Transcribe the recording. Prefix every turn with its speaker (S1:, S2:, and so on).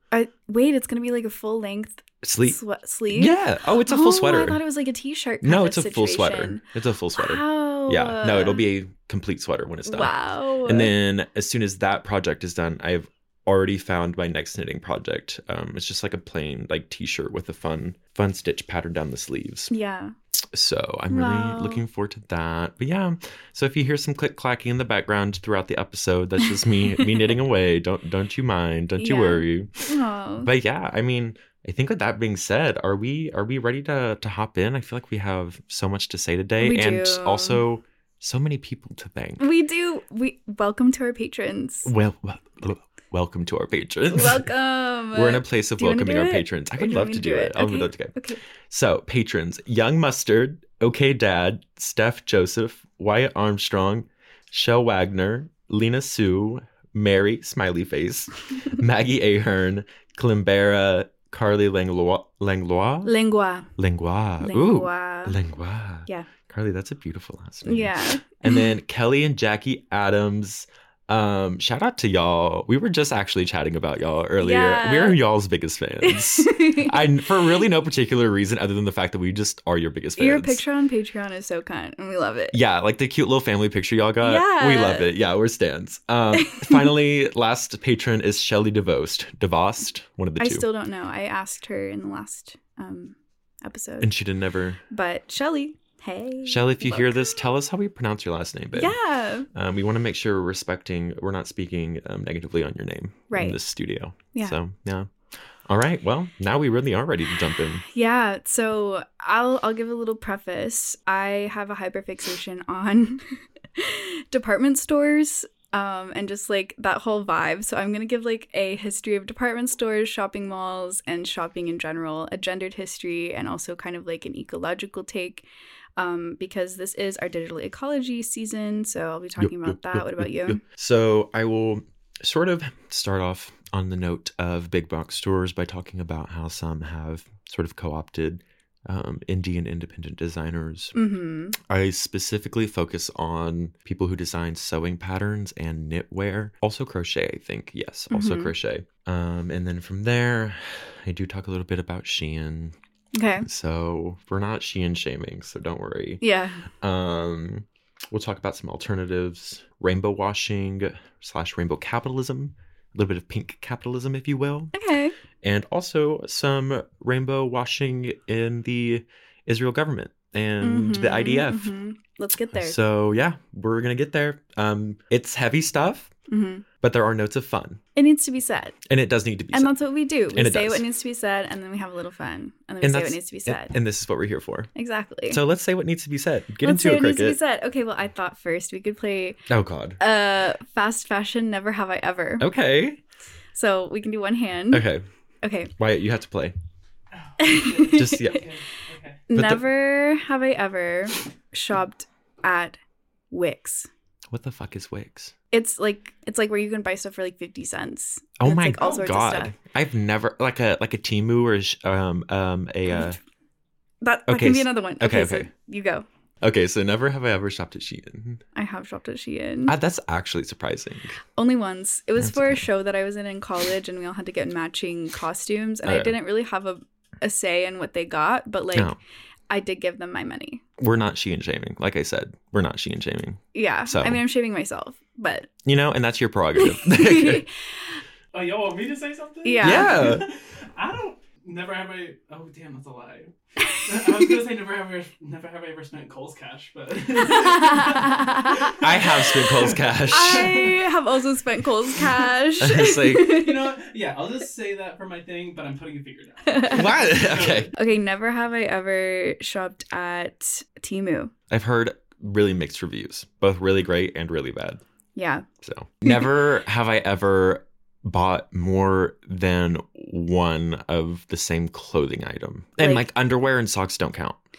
S1: I, wait, it's going to be like a full length
S2: Sleeve.
S1: swe- sleeve?
S2: Yeah. Oh, it's a full
S1: Oh,
S2: sweater.
S1: I thought it was like a t-shirt.
S2: no, it's a full sweater. It's a full sweater.
S1: Wow.
S2: Yeah. No, it'll be a complete sweater when it's done.
S1: Wow.
S2: And then as soon as that project is done, I've already found my next knitting project. Um, it's just like a plain like t-shirt with a fun fun stitch pattern down the sleeves.
S1: Yeah.
S2: So I'm
S1: Wow.
S2: really looking forward to that. But yeah, so if you hear some click clacking in the background throughout the episode, that's just me me knitting away. Don't don't you mind? Don't you worry.
S1: Oh.
S2: But yeah, I mean, I think with that being said, are we are we ready to to hop in? I feel like we have so much to say today,
S1: We
S2: and
S1: do.
S2: also so many people to thank.
S1: we do. We welcome to our patrons.
S2: Well, well welcome to our patrons.
S1: Welcome.
S2: We're in a place of
S1: Do
S2: welcoming our
S1: it?
S2: patrons. I would love to do it. I would love to go.
S1: Okay.
S2: So, patrons Young Mustard, OK Dad, Steph Joseph, Wyatt Armstrong, Shell Wagner, Lena Sue, Mary Smiley Face, Maggie Ahern, Klimbera, Carly Langlois. Langlois?
S1: Lengua.
S2: Langlois. Ooh.
S1: Lengua.
S2: Langlois.
S1: Yeah.
S2: Carly, that's a beautiful last name.
S1: Yeah.
S2: And then Kelly and Jackie Adams, Um, shout out to y'all. We were just actually chatting about y'all earlier.
S1: Yeah.
S2: We're y'all's biggest fans. I for really no particular reason other than the fact that we just are your biggest fans.
S1: Your picture on Patreon is so kind, and we love it.
S2: Yeah, like the cute little family picture y'all got.
S1: Yeah.
S2: We love it. Yeah, we're stands. Um, finally, last patron is Shelly DeVost. DeVost, one of the
S1: I
S2: two.
S1: still don't know. I asked her in the last um episode,
S2: and she didn't never.
S1: but Shelly, hey,
S2: Shelly, if you hear this, tell us how we pronounce your last name, babe.
S1: yeah,
S2: Um, we want to make sure we're respecting, we're not speaking um, negatively on your name in
S1: Right.
S2: this studio.
S1: Yeah.
S2: So, yeah. All right. Well, now we really are ready to jump in.
S1: yeah. So I'll I'll give a little preface. I have a hyperfixation on department stores. Um, and just like that whole vibe. So, I'm gonna give like a history of department stores, shopping malls, and shopping in general, a gendered history, and also kind of like an ecological take. Um, because this is our digital ecology season. So, I'll be talking about that. What about you?
S2: So, I will sort of start off on the note of big box stores by talking about how some have sort of co opted um, indie and independent designers.
S1: Mm-hmm.
S2: I specifically focus on people who design sewing patterns and knitwear. Also crochet, I think. Yes, also
S1: Mhm.
S2: crochet. Um, and then from there, I do talk a little bit about Shein.
S1: Okay.
S2: So we're not Shein shaming, so don't worry.
S1: Yeah.
S2: Um, we'll talk about some alternatives, rainbow washing slash rainbow capitalism, a little bit of pink capitalism, if you will,
S1: Okay.
S2: and also some rainbow washing in the Israel government and the
S1: Mhm,
S2: IDF.
S1: mhm. Let's get there.
S2: So yeah, we're gonna get there. Um, it's heavy stuff,
S1: Mhm.
S2: but there are notes of fun,
S1: It needs to be said.
S2: and it does need to be
S1: And
S2: said.
S1: that's what we do. We
S2: And it
S1: say
S2: does.
S1: what needs to be said, and then we have a little fun. And then we
S2: And
S1: say what needs to be said.
S2: and this is what we're here for.
S1: exactly.
S2: So let's say what needs to be said. Get
S1: Let's say
S2: into it,
S1: what needs to be said. Okay, well, I thought first we could play
S2: Oh God.
S1: uh, Fast Fashion Never Have I Ever.
S2: Okay.
S1: So we can do one hand.
S2: Okay.
S1: Okay.
S2: Wyatt, you have to play.
S1: Just
S2: Just yeah.
S3: Okay, okay.
S2: The-
S1: Never have I ever shopped at Wix.
S2: What the fuck is Wix?
S1: It's like it's like where you can buy stuff for like fifty cents.
S2: Oh
S1: it's,
S2: my
S1: like, all
S2: god! I've never like a like a Temu or um um a uh,
S1: That, that
S2: Okay,
S1: can be another one.
S2: okay,
S1: Okay, so you go.
S2: okay. So never have I ever shopped at Shein.
S1: I have shopped at Shein.
S2: Ah, that's actually surprising.
S1: Only once. It was
S2: That's
S1: for a show that I was in in college, and we all had to get matching costumes, and I didn't really have a, a say in what they got, but like
S2: No,
S1: I did give them my money.
S2: we're not Shein shaming. Like I said, we're not Shein shaming.
S1: Yeah.
S2: So-
S1: I mean, I'm shaming myself, but
S2: You know, and that's your prerogative.
S3: Oh, y'all want me to say something?
S1: Yeah.
S2: Yeah.
S3: I don't. Never have I. Oh, damn, that's a lie. I was gonna say never have I. Never have I ever spent Kohl's cash, but.
S2: I have spent Kohl's cash.
S1: I have also spent Kohl's cash.
S2: It's like-
S3: you know what? Yeah, I'll just say that for my thing, but I'm putting a figure down.
S2: what? Okay.
S1: okay, never have I ever shopped at Temu.
S2: I've heard really mixed reviews, both really great and really bad.
S1: Yeah.
S2: So never have I ever bought more than one of the same clothing item. And
S1: Like-
S2: like, underwear and socks don't count.